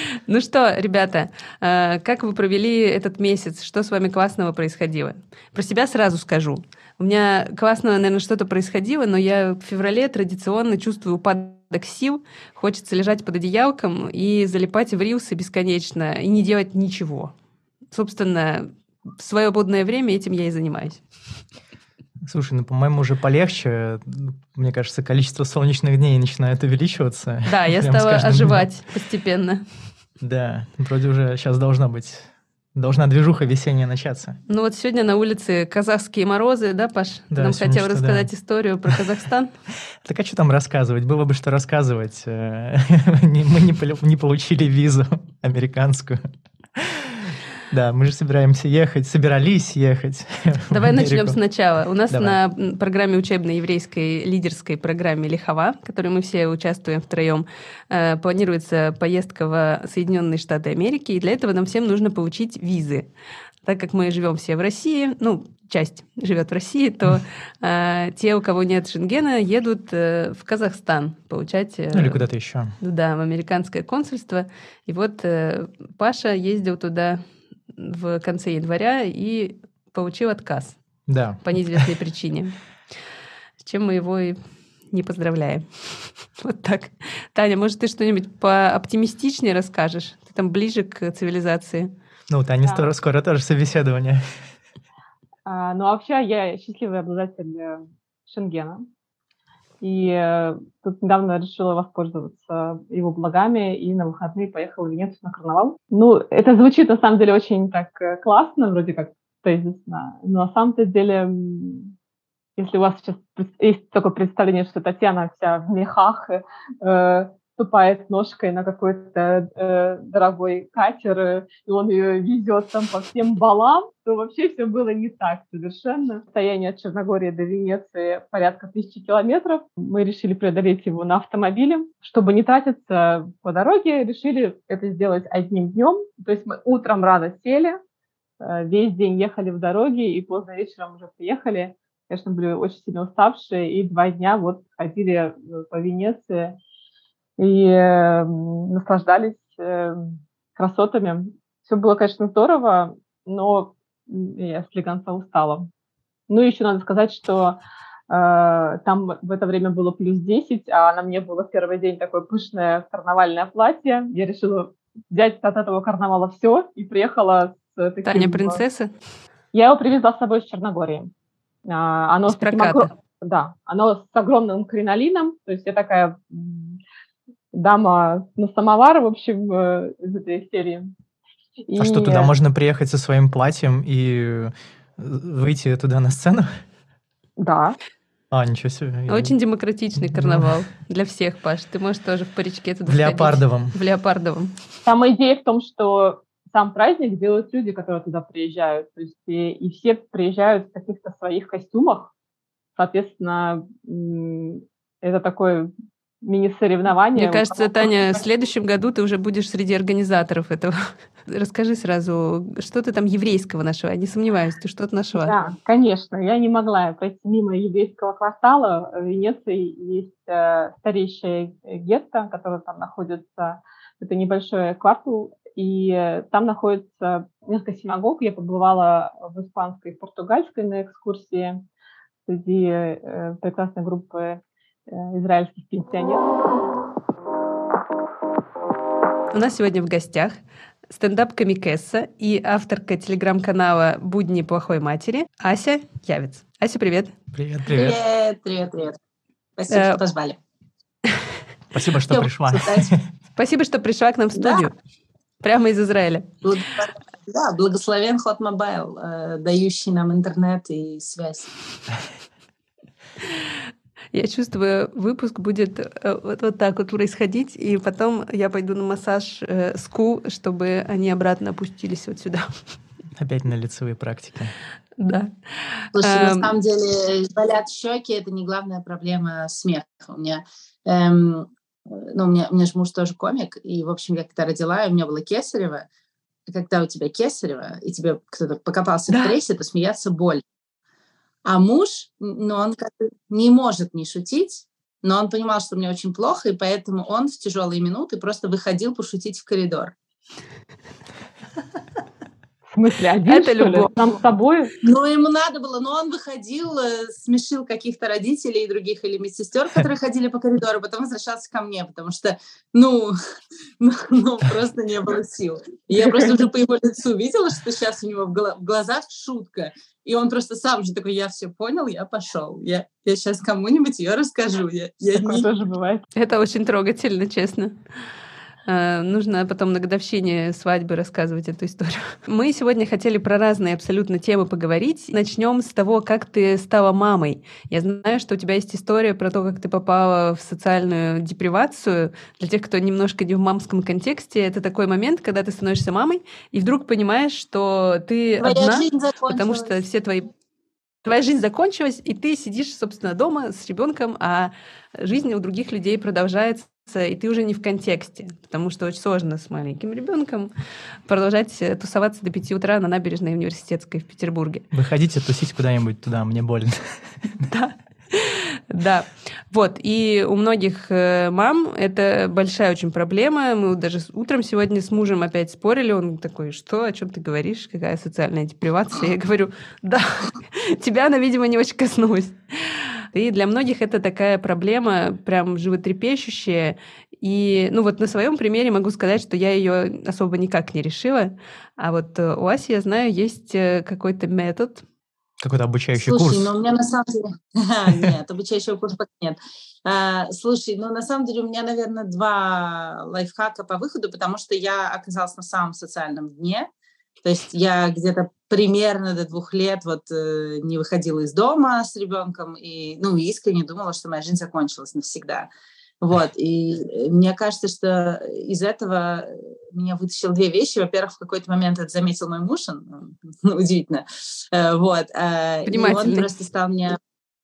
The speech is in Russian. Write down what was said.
Ну что, ребята, э, как вы провели этот месяц? Что с вами классного происходило? Про себя сразу скажу. У меня классно, наверное, что-то происходило, но я в феврале традиционно чувствую упадок сил, хочется лежать под одеялком и залипать в рилсы бесконечно и не делать ничего. Собственно, в свободное время этим я и занимаюсь. Слушай, ну, по-моему, уже полегче. Мне кажется, количество солнечных дней начинает увеличиваться. Да, я стала оживать днем. постепенно. Да, вроде уже сейчас должна быть Должна движуха весенняя начаться. Ну вот сегодня на улице казахские морозы, да, Паш? Да, Нам хотел рассказать да. историю про Казахстан. Так а что там рассказывать? Было бы что рассказывать. Э, мы не получили визу американскую. Да, мы же собираемся ехать, собирались ехать. Давай начнем сначала. У нас Давай. на программе учебной еврейской лидерской программе Лихова, в которой мы все участвуем втроем, э, планируется поездка в Соединенные Штаты Америки, и для этого нам всем нужно получить визы. Так как мы живем все в России, ну, часть живет в России, то э, те, у кого нет Шенгена, едут э, в Казахстан получать... Э, ну или куда-то еще. Да, в американское консульство. И вот э, Паша ездил туда в конце января и получил отказ. Да. По неизвестной причине. С чем мы его и не поздравляем. Вот так. Таня, может, ты что-нибудь пооптимистичнее расскажешь? Ты там ближе к цивилизации. Ну, Таня да. скоро, скоро тоже собеседование. А, ну, вообще, я счастливый обладатель э, Шенгена. И э, тут недавно решила воспользоваться его благами и на выходные поехала в Венецию на карнавал. Ну, это звучит на самом деле очень так э, классно, вроде как тезисно, но на самом-то деле, если у вас сейчас есть такое представление, что Татьяна вся в мехах, э, ступает ножкой на какой-то э, дорогой катер, э, и он ее везет там по всем балам, то вообще все было не так совершенно. Расстояние от Черногории до Венеции порядка тысячи километров. Мы решили преодолеть его на автомобиле. Чтобы не тратиться по дороге, решили это сделать одним днем. То есть мы утром рано сели, э, весь день ехали в дороге и поздно вечером уже приехали. Конечно, были очень сильно уставшие, и два дня вот ходили э, по Венеции и э, наслаждались э, красотами. Все было, конечно, здорово, но я слегонца устала. Ну, еще надо сказать, что э, там в это время было плюс 10, а на мне было в первый день такое пышное карнавальное платье. Я решила взять от этого карнавала все и приехала с таким... Таня принцесса? Я его привезла с собой из Черногории. А, оно с, с таким огром... Да, оно с огромным кринолином, то есть я такая дама на самовар, в общем, э, из этой серии. И... А что, туда можно приехать со своим платьем и э, выйти туда на сцену? Да. А, ничего себе. Очень демократичный карнавал для всех, Паш. Ты можешь тоже в паричке туда В леопардовом. В леопардовом. Самая идея в том, что сам праздник делают люди, которые туда приезжают. То есть и, и все приезжают в каких-то своих костюмах. Соответственно, это такой мини-соревнования. Мне кажется, Таня, в следующем году ты уже будешь среди организаторов этого. Расскажи сразу, что ты там еврейского нашла? Не сомневаюсь, ты что-то нашла. Да, конечно. Я не могла пройти мимо еврейского квартала. В Венеции есть э, старейшее гетто, которое там находится. Это небольшой квартал, и э, там находится несколько синагог. Я побывала в испанской и португальской на экскурсии среди э, прекрасной группы израильских пенсионеров. У нас сегодня в гостях стендап комикесса и авторка телеграм-канала «Будни плохой матери» Ася Явец. Ася, привет. Привет, привет. Привет, привет, привет. Спасибо, что позвали. Спасибо, что пришла. Спасибо, что пришла к нам в студию. Прямо из Израиля. Да, благословен Hot Mobile, э, дающий нам интернет и связь. Я чувствую, выпуск будет э, вот, вот так вот происходить, и потом я пойду на массаж э, СКУ, чтобы они обратно опустились вот сюда. Опять на лицевые практики. Да. Слушай, эм... на самом деле болят щеки, это не главная проблема смеха. У меня эм, ну, у меня, у меня же муж тоже комик, и, в общем, я когда родила, у меня было кесарево, когда у тебя кесарево, и тебе кто-то покопался да. в прессе, то смеяться боль. А муж, ну, он как не может не шутить, но он понимал, что мне очень плохо, и поэтому он в тяжелые минуты просто выходил пошутить в коридор. В смысле, один, Это что любовь. ли? Нам с тобой? Ну, ему надо было, но он выходил, э, смешил каких-то родителей и других или медсестер, которые ходили по коридору, потом возвращался ко мне, потому что, ну, ну, ну просто не было сил. Я просто уже по его лицу видела, что сейчас у него в глазах шутка, и он просто сам же такой, я все понял, я пошел. Я, я сейчас кому-нибудь ее расскажу. Я, я Такое не... тоже бывает. Это очень трогательно, честно. Э, нужно потом на годовщине свадьбы рассказывать эту историю. Мы сегодня хотели про разные абсолютно темы поговорить. Начнем с того, как ты стала мамой. Я знаю, что у тебя есть история про то, как ты попала в социальную депривацию. Для тех, кто немножко не в мамском контексте, это такой момент, когда ты становишься мамой и вдруг понимаешь, что ты Твоя одна, потому что все твои Твоя жизнь закончилась, и ты сидишь, собственно, дома с ребенком, а жизнь у других людей продолжается и ты уже не в контексте, потому что очень сложно с маленьким ребенком продолжать э, тусоваться до 5 утра на набережной университетской в Петербурге. Выходите тусить куда-нибудь туда, мне больно. Да. Да, вот, и у многих э, мам это большая очень проблема. Мы даже утром сегодня с мужем опять спорили, он такой, что, о чем ты говоришь, какая социальная депривация? Я говорю, да, тебя она, видимо, не очень коснулась. И для многих это такая проблема прям животрепещущая. И, ну вот на своем примере могу сказать, что я ее особо никак не решила. А вот э, у Аси, я знаю, есть э, какой-то метод, какой-то обучающий слушай, курс? Слушай, ну у меня на самом деле... Нет, обучающего курса пока нет. А, слушай, ну на самом деле у меня, наверное, два лайфхака по выходу, потому что я оказалась на самом социальном дне. То есть я где-то примерно до двух лет вот э, не выходила из дома с ребенком и, ну, искренне думала, что моя жизнь закончилась навсегда. Вот, и э, мне кажется, что из этого меня вытащил две вещи. Во-первых, в какой-то момент это заметил мой муж, он, ну, удивительно, э, вот, э, и он просто стал мне